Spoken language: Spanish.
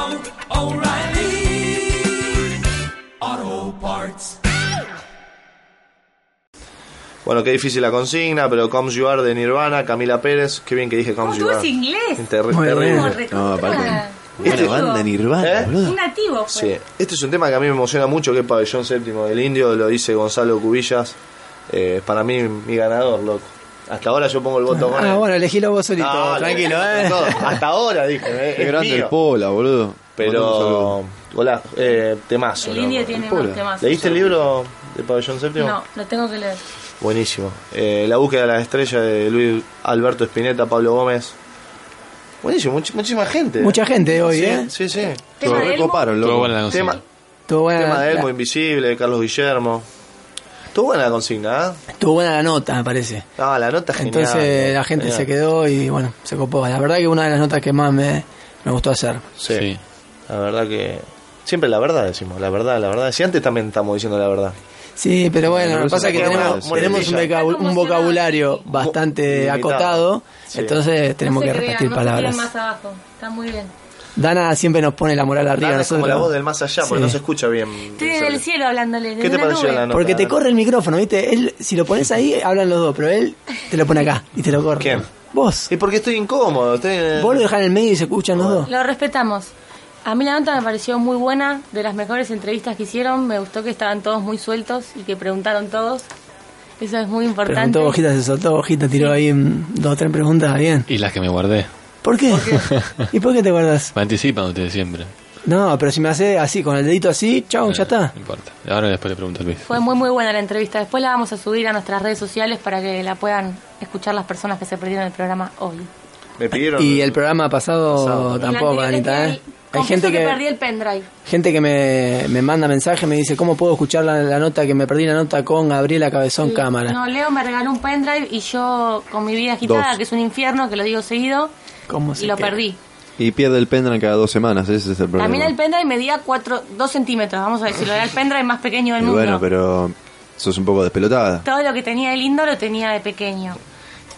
oh, O'Reilly. Auto parts. Bueno, qué difícil la consigna, pero Comes You Are de Nirvana, Camila Pérez. Qué bien que dije Comes tú You Are. ves inglés? Terri- Muy terrible. bien. Como No, recontra- aparte. un Este- Una banda Nirvana, ¿Eh? boludo. Un nativo fue. Sí, este es un tema que a mí me emociona mucho, que es Pabellón Séptimo del Indio, lo dice Gonzalo Cubillas. Eh, para mí, mi ganador, loco. Hasta ahora yo pongo el voto con Ah, él. bueno, elegilo vos solito, Ah, tranquilo, le- eh. todo. Hasta ahora dije, eh, Qué es grande mío. el Pola, boludo. Pero, hola, eh, temazo. El loco. indio tiene Pola. unos temas. ¿Leíste el libro de Pabellón Séptimo? No, lo tengo que leer. Buenísimo. Eh, la búsqueda de la estrella de Luis Alberto Espineta, Pablo Gómez. Buenísimo, much- muchísima gente. Mucha gente hoy, sí, ¿eh? Sí, sí. Tema Lo de Elmo. recoparon, Estuvo loco. buena la consigna. Tema, Estuvo buena, tema de la, Elmo Invisible, de Carlos Guillermo. Estuvo buena la consigna, ¿eh? estuvo buena la nota, me parece. Ah, la nota genial. Entonces la gente Genial. se quedó y bueno, se copó. La verdad que una de las notas que más me, me gustó hacer. Sí. Sí. La verdad que. Siempre la verdad decimos, la verdad, la verdad. Si antes también estamos diciendo la verdad. Sí, pero bueno, lo que pasa es que queda una tenemos, tenemos un, moletilla. vocabu- un vocabulario bastante Limitado. acotado, Sí. entonces No tenemos se que crean, repetir no se palabras. tiren más abajo. Está muy bien. Dana siempre nos pone la moral arriba. a Nada, es como nosotros. la voz del más allá, porque Sí. no se escucha bien. Estoy en el cielo hablándole. ¿Qué te pareció la nota? Porque te corre el micrófono, ¿viste? Él, si lo pones ahí, hablan los dos, pero él te lo pone acá y te lo corre. ¿Quién? Vos. Y porque estoy incómodo. Estoy en- Vos lo dejás en el medio y se escuchan los dos. Lo respetamos. A mí la nota me pareció muy buena, de las mejores entrevistas que hicieron. Me gustó que estaban todos muy sueltos y que preguntaron todos. Eso es muy importante. Preguntó Bojita, se soltó Bojita, tiró ahí mm, dos o tres preguntas, bien. Y las que me guardé. ¿Por qué? ¿Y por qué te guardas? Me anticipan ustedes siempre. No, pero si me hace así, con el dedito así, chau, Oh, ya está. No importa. Ahora después le pregunto a Luis. Fue muy muy buena la entrevista. Después la vamos a subir a nuestras redes sociales para que la puedan escuchar las personas que se perdieron el programa hoy. Me pidieron. Y el programa pasado El tampoco, anterior Anita, es ¿eh? que Hay confieso gente que perdí que, el pendrive. gente que me, me manda mensaje, me dice, ¿cómo puedo escuchar la, la nota que me perdí la nota con Gabriela Cabezón Cámara? No, Leo me regaló un pendrive y yo con mi vida agitada, Dos. que es un infierno, que lo digo seguido, ¿Cómo se lo queda? perdí. Y pierde el pendrive cada dos semanas, ese es el problema. También el pendrive medía 2 centímetros, vamos a decirlo, era el pendrive más pequeño del Y mundo. bueno, pero sos un poco despelotada. Todo lo que tenía de lindo lo tenía de pequeño.